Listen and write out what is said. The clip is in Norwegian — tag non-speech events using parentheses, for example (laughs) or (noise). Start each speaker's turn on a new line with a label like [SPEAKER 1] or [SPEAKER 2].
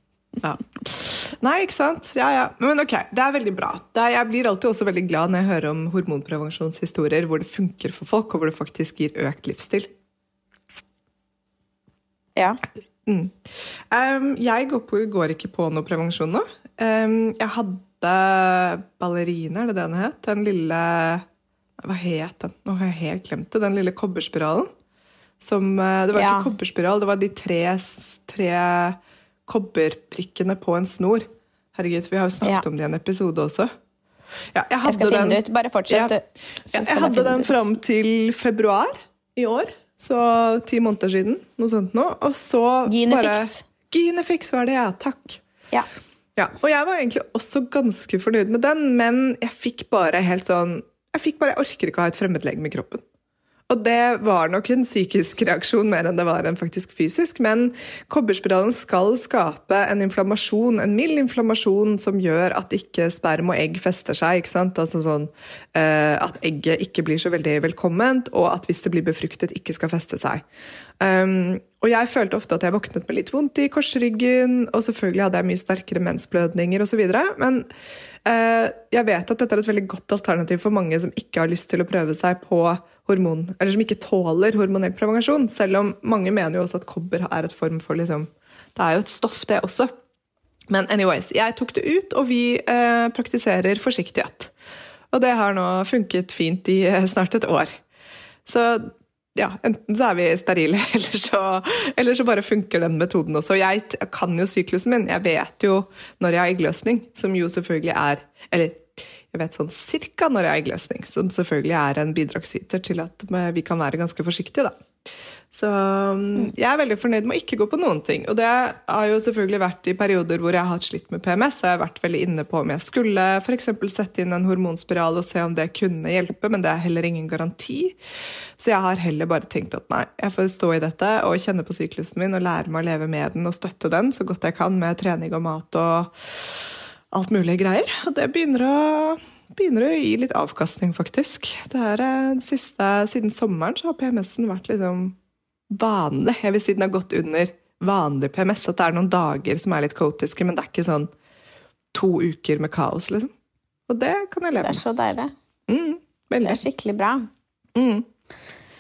[SPEAKER 1] Ja. Nei, ikke sant? Ja, ja. Men ok, det er veldig bra. Det er, jeg blir alltid også veldig glad når jeg hører om hormonprevensjonshistorier hvor det funker for folk, og hvor det faktisk gir økt livsstil.
[SPEAKER 2] ja.
[SPEAKER 1] Um, jeg går, på, går ikke på noe prevensjon nå. Um, jeg hadde ballerina, er det det den het? Den lille Hva het den? Nå har jeg helt glemt det. Den lille kobberspiralen. Som, uh, det var
[SPEAKER 2] Ja.
[SPEAKER 1] ikke kobberspiral, det var de tre, tre kobberprikkene på en snor. Herregud, vi har jo snakket
[SPEAKER 2] Ja.
[SPEAKER 1] om det i en episode også. Ja, jeg,
[SPEAKER 2] Jeg skal finne
[SPEAKER 1] den-
[SPEAKER 2] det ut. Bare fortsett. Du.
[SPEAKER 1] Ja, jeg hadde den fram til februar i år. Så ti måneder siden. Noe sånt nå. Og så
[SPEAKER 2] Gynefix.
[SPEAKER 1] bare Gynefix var det, ja. Takk.
[SPEAKER 2] Ja.
[SPEAKER 1] Ja, og jeg var egentlig også ganske fornøyd med den, men jeg fikk bare helt sånn Jeg fikk bare, jeg orker ikke å ha et fremmedlegeme i kroppen. Og det var nok en psykisk reaksjon mer enn det var en faktisk fysisk. Men kobberspiralen skal skape en inflammasjon, en mild inflammasjon som gjør at ikke sperm og egg fester seg. ikke sant? Altså sånn uh, At egget ikke blir så veldig velkomment, og at hvis det blir befruktet, ikke skal feste seg. Um, og jeg følte ofte at jeg våknet med litt vondt i korsryggen, og selvfølgelig hadde jeg mye sterkere mensblødninger osv. Men uh, jeg vet at dette er et veldig godt alternativ for mange som ikke har lyst til å prøve seg på hormon, eller som ikke tåler hormonell prevensjon, selv om mange mener jo også at kobber er et form for liksom, Det er jo et stoff, det også. Men anyways, jeg tok det ut, og vi eh, praktiserer forsiktighet. Og det har nå funket fint i eh, snart et år. Så ja, enten så er vi sterile, (laughs) eller så, eller så bare funker den metoden også. Jeg kan jo syklusen min. Jeg vet jo når jeg har eggløsning, som jo selvfølgelig er Eller jeg vet sånn cirka når jeg har eggløsning, som selvfølgelig er en bidragsyter til at vi kan være ganske forsiktige, da. Så um, jeg er veldig fornøyd med å ikke gå på noen ting. Og det har jo selvfølgelig vært i perioder hvor jeg har hatt slitt med PMS. Så jeg har vært veldig inne på om jeg skulle eksempel sette inn en hormonspiral og se om det kunne hjelpe, men det er heller ingen garanti. Så jeg har heller bare tenkt at nei, jeg får stå i dette og kjenne på syklusen min og lære meg å leve med den og støtte den så godt jeg kan med trening og mat og alt mulig greier. Og det begynner å begynner å gi litt avkastning, faktisk. Det er eh, det siste, Siden sommeren så har PMS-en vært liksom vanlig. Jeg vil si den har gått under vanlig PMS. At det er noen dager som er litt kaotiske, men det er ikke sånn to uker med kaos, liksom. Og det kan jeg leve med.
[SPEAKER 2] Det er så deilig.
[SPEAKER 1] Mm,
[SPEAKER 2] Det er skikkelig bra.
[SPEAKER 1] Mm.